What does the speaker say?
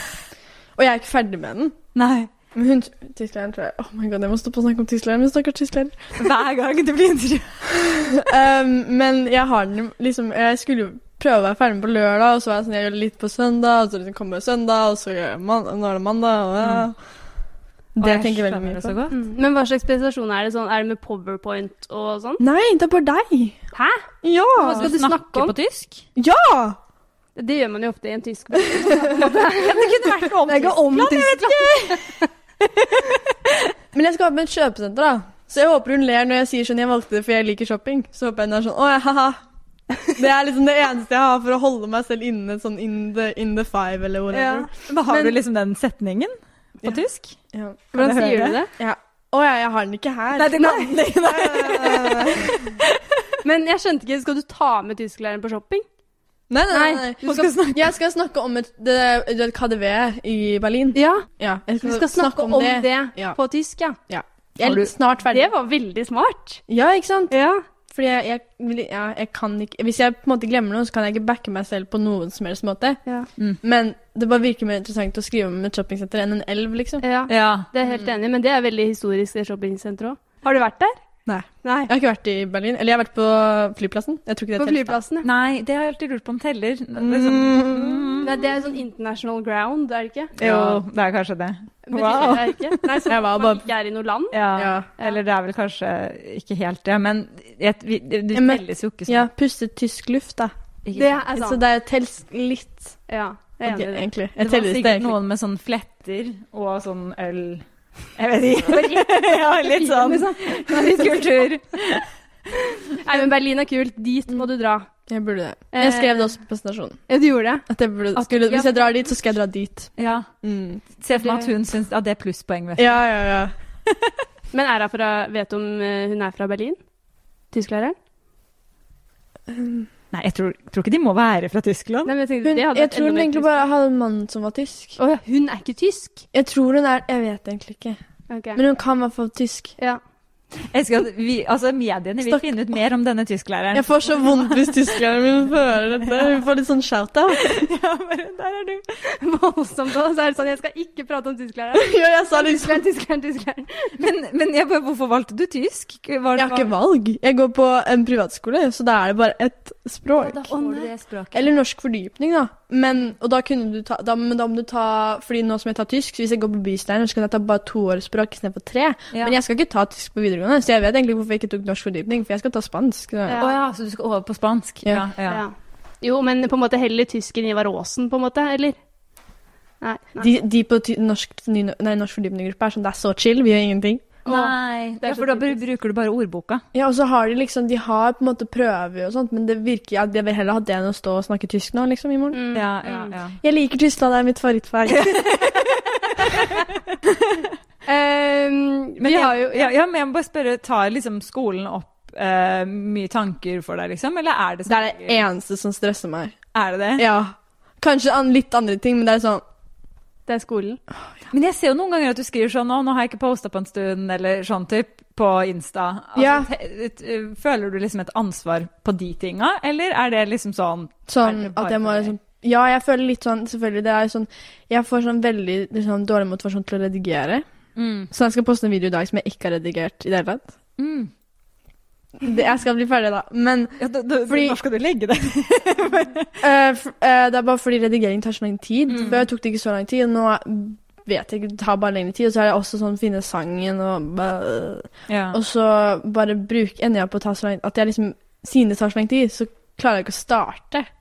Og jeg er ikke ferdig med den. Nei. Men hun tysklæreren tror jeg Oh my god, jeg må stoppe å snakke om tysklæreren. Men stakkars tysklærer. Hver gang det blir intervju. um, men jeg har den liksom Jeg skulle jo prøve å være ferdig med på lørdag, og så var jeg sånn Jeg gjør det litt på søndag, og så liksom kommer søndag, og så gjør jeg man og nå er det mandag, og ja. Og Det jeg tenker jeg veldig skjønner mye det så på. godt. Mm. Men hva slags presentasjon er det? Sånn, er det med powerpoint og sånn? Nei, det er bare deg! Hæ? Ja! Hva skal du snakke om? på tysk? Ja! Det gjør man jo ofte i en tysk Det kunne vært noe om Jeg er om Men jeg skal være på et kjøpesenter, da. Så jeg håper hun ler når jeg sier sånn jeg valgte det fordi jeg liker shopping. Så håper jeg hun er sånn åh, haha. Det er liksom det eneste jeg har for å holde meg selv inne sånn in the, in the five eller whatever. Men har Men- du liksom den setningen på tysk? Ja. Hvordan sier du det? Ja. Å ja, jeg har den ikke her. det kan Nei. nei, Men jeg skjønte ikke, skal du ta med tysklæreren på shopping? nei, nei, nei. Hun skal snakke Jeg skal snakke om et, det, det er et KDV i Berlin. Ja, Ja, jeg du skal snakke om det, Ja. på tysk, ja. Jeg er snart ferdig. Det var veldig smart. Ja, ikke sant? Ja. Fordi jeg, jeg, vil- ja, jeg kan ikke Hvis jeg på en måte glemmer noe, så kan jeg ikke backe meg selv på noen som helst måte. Ja. Mm. Men det bare virker mer interessant å skrive om et shoppingsenter enn en elv, liksom. ja. Ja. Det er jeg helt enig, i, men det er veldig historisk, det shoppingsenteret òg. Har du vært der? Nei. Nei. Jeg har ikke vært i Berlin. Eller jeg har vært på flyplassen. Jeg tror ikke det På er telt, da. flyplassen, ja. Nei, det har jeg alltid lurt på om teller. Liksom. Mm. Nei, det er sånn international ground, er det ikke? Jo, det er kanskje det. Betyr Wow. det ikke? Nei, så Jeg var man bare- ikke er i noe land? Ja. Ja. Eller det er vel kanskje ikke helt det, men jeg, vi, det det Ja, men- telles jo ikke sånn. ja, puste tysk luft, da. Ikke Det sant? er Så sant. det altså- telles litt. Ja, jeg er enig Ok, i det. egentlig. Det Jeg var teller det sikkert egentlig. noen med sånn fletter og sånn øl Jeg vet ikke. ja, litt sånn. Litt kultur. liksom. Nei, men Berlin er kult. Dit må du dra. Jeg burde det. Eh, Jeg skrev det også på presentasjonen. Ja, du gjorde det? At jeg burde, At- skulle, ja. hvis jeg drar dit, så skal jeg dra dit. Ja. Mm. Se for meg at Det- hun syns ja, det er plusspoeng. Vet. du. Ja, ja, ja. Men er hun fra, vet du om eh, hun er fra Berlin? Tysklæreren? Nei, jeg tror, tror ikke de må være fra Tyskland. Nei, men jeg tenkte, Hun, det hadde jeg vært tror enda hun mer egentlig kult. bare hadde en mann som var tysk. Å ja, hun er ikke tysk? Jeg tror hun er Jeg vet egentlig ikke. Ok. Men hun kan i hvert fall tysk. ja. Jeg skal, vi, altså, mediene vil Stakk- finne ut mer om denne tysklæreren. Jeg får så vondt hvis tyskerne mine hører dette. Hun får litt sånn shout-out. Ja, bare, der er du. Voldsomt. Og så er det sånn, jeg skal ikke prate om tysklæreren. Ja, jeg sa liksom Tysklæreren, tysklæreren, tysklæreren. Men, men jeg, bare, hvorfor valgte du tysk? Var, Jeg har ikke valg. Jeg går på en privatskole, så da er det bare ett språk. Da får du det språket. Eller norsk fordypning, da. Men, og da kunne du ta, da, men da må du ta Fordi nå som jeg tar tysk, så hvis jeg går på Bystein, så kan jeg ta bare to års språk istedenfor tre. Ja. Men jeg skal ikke ta tysk på videregående, så jeg vet egentlig hvorfor jeg ikke tok norsk fordypning, for jeg skal ta spansk. Så. Ja. Å ja, så du skal over på spansk? Ja. ja. Ja. Jo, men på en måte heller tysk enn Ivar Aasen, på en måte, eller? Nei. nei. De, de på ty norsk, ny, nei, norsk fordypninggruppe er sånn Det er så chill, vi gjør ingenting. Nei, det er ja, for så da br- bruker du bare ordboka. Ja, og så har de liksom De har på en måte prøver og sånt, men det virker ja, Jeg vil heller ha det enn å stå og snakke tysk nå, liksom, i morgen. Mm, Ja, ja, mm. ja. Jeg liker Tyskland, det er mitt favorittfag. Ehm, Men vi jeg, har jo ja, ja, men jeg må bare spørre, tar liksom skolen opp eh, mye tanker for deg, liksom? Eller er det Det sånn? er det eneste som stresser meg. Er det det? Ja. Kanskje an litt andre ting, men det er sånn Det er skolen. Men jeg ser jo noen ganger at du skriver sånn 'Å, nå har jeg ikke posta på en stund', eller sånn typ, på Insta. Altså, Ja. te- et- eh, Føler du liksom et ansvar på de tinga, eller er det liksom sånn Sånn Er det bare at jeg må for deg? liksom Ja, jeg føler litt sånn Selvfølgelig, det er sånn Jeg får sånn veldig liksom, dårlig motivasjon til å redigere. mm, Så jeg skal poste en video i dag som jeg ikke har redigert i det hele tatt. mm. Det, jeg skal bli ferdig da. Men Ja, da, da, Fordi- Når skal du legge det? eh, f eh, det er bare fordi redigering tar så lang tid. Mm. Før tok det ikke så lang tid, og nå vet jeg ikke, det tar bare lengre tid. Og så er det også sånn finne sangen og bare- Ja. Og så bare bruk ender jeg på å ta så lang At jeg liksom Siden det tar så lang tid, så klarer jeg ikke å starte.